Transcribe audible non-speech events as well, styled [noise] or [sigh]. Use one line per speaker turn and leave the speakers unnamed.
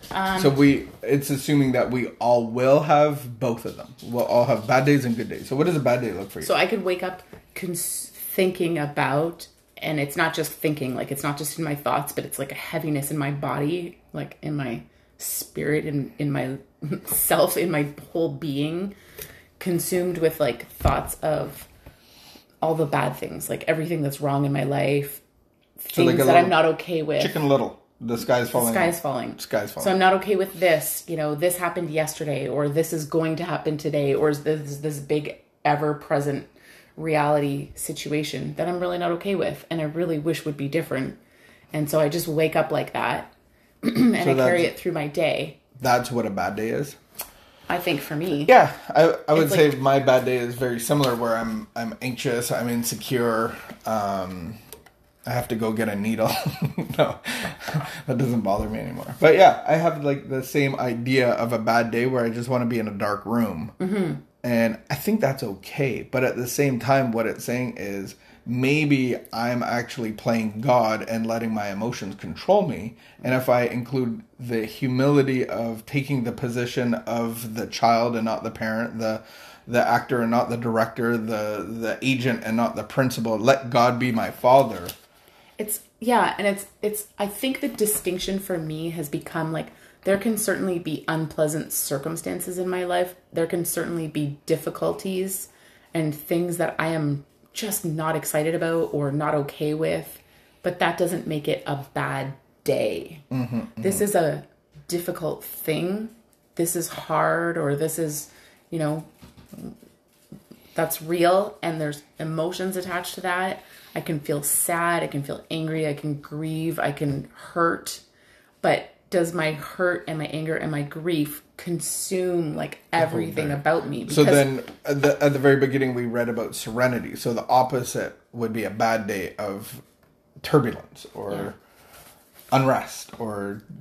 Um,
so we, it's assuming that we all will have both of them. We'll all have bad days and good days. So what does a bad day look for you?
So I could wake up cons- thinking about, and it's not just thinking, like it's not just in my thoughts, but it's like a heaviness in my body, like in my spirit, in in my [laughs] self, in my whole being, consumed with like thoughts of all the bad things, like everything that's wrong in my life, things
like a
that I'm
little
not okay with.
Chicken Little. The sky's falling.
Sky's falling.
Sky's falling.
So I'm not okay with this. You know, this happened yesterday, or this is going to happen today, or is this this big ever present reality situation that I'm really not okay with, and I really wish would be different. And so I just wake up like that, [clears throat] and I carry
that's-
it through my day.
That's what a bad day is.
I think for me,
Yeah, I, I would
It's
say my bad day is very similar. Where I'm I'm anxious, I'm insecure. Um, I have to go get a needle. [laughs] no, that doesn't bother me anymore. But yeah, I have like the same idea of a bad day where I just want to be in a dark room, mm-hmm. and I think that's okay. But at the same time, what it's saying is maybe I'm actually playing God and letting my emotions control me. And if I include the humility of taking the position of the child and not the parent, the the actor and not the director, the the agent and not the principal, let God be my father.
it's yeah, and it's it's. I think the distinction for me has become like there can certainly be unpleasant circumstances in my life. There can certainly be difficulties and things that I am just not excited about or not okay with, but that doesn't make it a bad day. This is a difficult thing. This is hard, or this is, you know, that's real, and there's emotions attached to that. I can feel sad, I can feel angry, I can grieve, I can hurt, but does my hurt and my anger and my grief consume like everything about me?
So
Because-
then at the, at the very beginning we read about serenity. So the opposite would be a bad day of turbulence or unrest or